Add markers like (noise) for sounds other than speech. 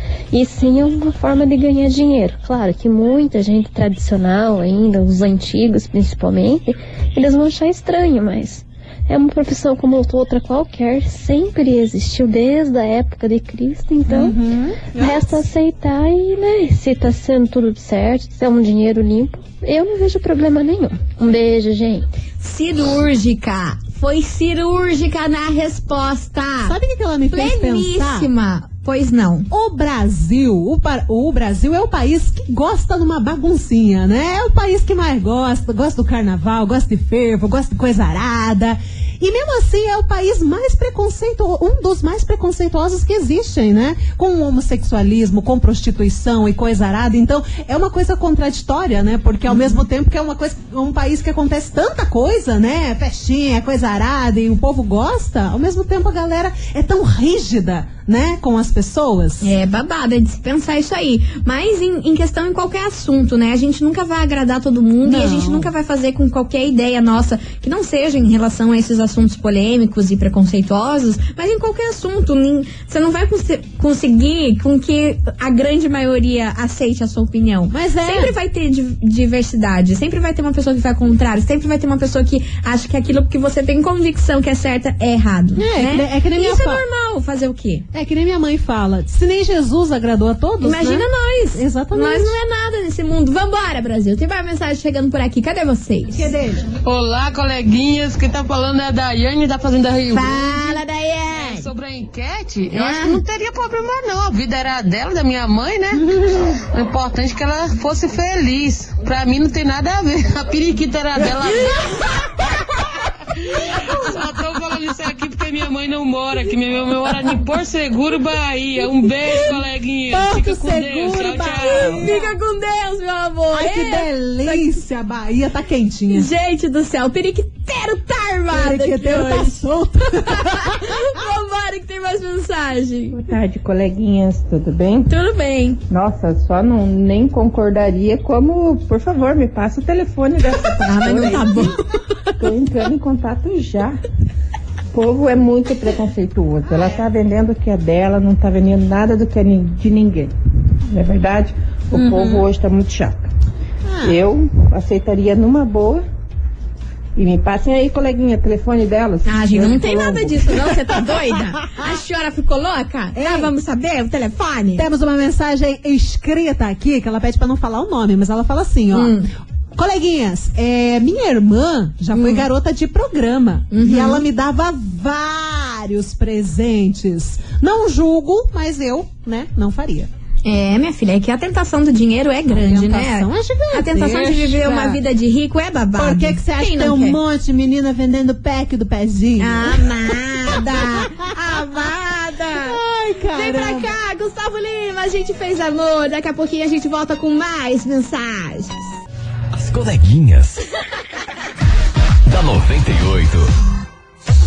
E sim é uma forma de ganhar dinheiro. Claro que muita gente tradicional ainda, os antigos principalmente, eles vão achar estranho, mas é uma profissão como outra qualquer, sempre existiu desde a época de Cristo, então Uhum. resta aceitar e, né, se tá sendo tudo certo, se é um dinheiro limpo, eu não vejo problema nenhum. Um beijo, gente. Cirúrgica. Foi cirúrgica na resposta. Sabe o que que ela me fez pensar? Tá. Pleníssima. Pois não. O Brasil, o, pa- o Brasil é o país que gosta de uma baguncinha, né? É o país que mais gosta, gosta do carnaval, gosta de fervo, gosta de coisa arada. E mesmo assim é o país mais preconceituoso, um dos mais preconceituosos que existem, né? Com o homossexualismo, com prostituição e coisa arada. Então, é uma coisa contraditória, né? Porque Uhum. ao mesmo tempo que é uma coisa, um país que acontece tanta coisa, né? Festinha, coisa arada e o povo gosta, ao mesmo tempo a galera é tão rígida, né, com as pessoas. É babado, é de se pensar isso aí. Mas em, em questão em qualquer assunto, né? A gente nunca vai agradar todo mundo e a Não. gente nunca vai fazer com qualquer ideia nossa que não seja em relação a esses assuntos polêmicos e preconceituosos, mas em qualquer assunto. nem- Você não vai conse- conseguir com que a grande maioria aceite a sua opinião. Mas é. Sempre vai ter di- diversidade, sempre vai ter uma pessoa que vai ao contrário, sempre vai ter uma pessoa que acha que aquilo que você tem convicção que é certa é errado. É, né? é que- é que nem minha Isso é fa- normal, fazer o quê? É que nem minha mãe fala, se nem Jesus agradou a todos, Imagina né? nós. Exatamente. Nós não é nada nesse nesse mundo. Vambora, Brasil. Tem mais mensagem chegando por aqui. Cadê vocês? Cadê? Olá, coleguinhas. Quem tá falando é a Daiane da Fazenda Rio. Fala, Daiane. Sobre a enquete, eu acho que não teria problema não. A vida era a dela, da minha mãe, né? O importante é que ela fosse feliz. Pra mim não tem nada a ver. A periquita era dela. Só tô falando isso aqui porque minha mãe não mora aqui. Minha mãe mora em Porto Seguro, Bahia. Um beijo, coleguinha. Fica Porto com Deus. Seguro, Tchau, tchau. Bahia. Fica com Deus, meu amor. Ai, que É. delícia! A Bahia tá quentinha. Gente do céu, o periquiteiro tá armado Porque aqui Deus tá hoje. solto. Vambora que tem mais mensagem. Boa tarde, coleguinhas, tudo bem? Tudo bem. Nossa, só não nem concordaria como, por favor, me passa o telefone dessa (laughs) Ah, mas não tá bom. Tô entrando em contato já. O povo é muito preconceituoso. Ela tá vendendo o que é dela, não tá vendendo nada do que é ni- de ninguém. Não é verdade? O Uhum. povo hoje tá muito chato. Ah. Eu aceitaria numa boa. E me passem aí, coleguinha, telefone delas. Ah, gente, não tem Colombo. nada disso, não. Você tá doida? A senhora ficou louca? Ah, vamos saber o telefone? Temos uma mensagem escrita aqui que ela pede pra não falar o nome, mas ela fala assim, ó. Hum. Coleguinhas, é, minha irmã já foi garota de programa e ela me dava vários presentes. Não julgo, mas eu, né, não faria. É, minha filha, é que a tentação do dinheiro é grande, né? tentação é gigantesca. A tentação de viver uma vida de rico é babado. Por que, que você acha Quem que tem não um quer? Ah. monte de menina vendendo pack do pezinho? Amada! Amada! Ai, cara. Vem pra cá, Gustavo Lima, a gente fez amor. Daqui a pouquinho a gente volta com mais mensagens. As coleguinhas. da 98.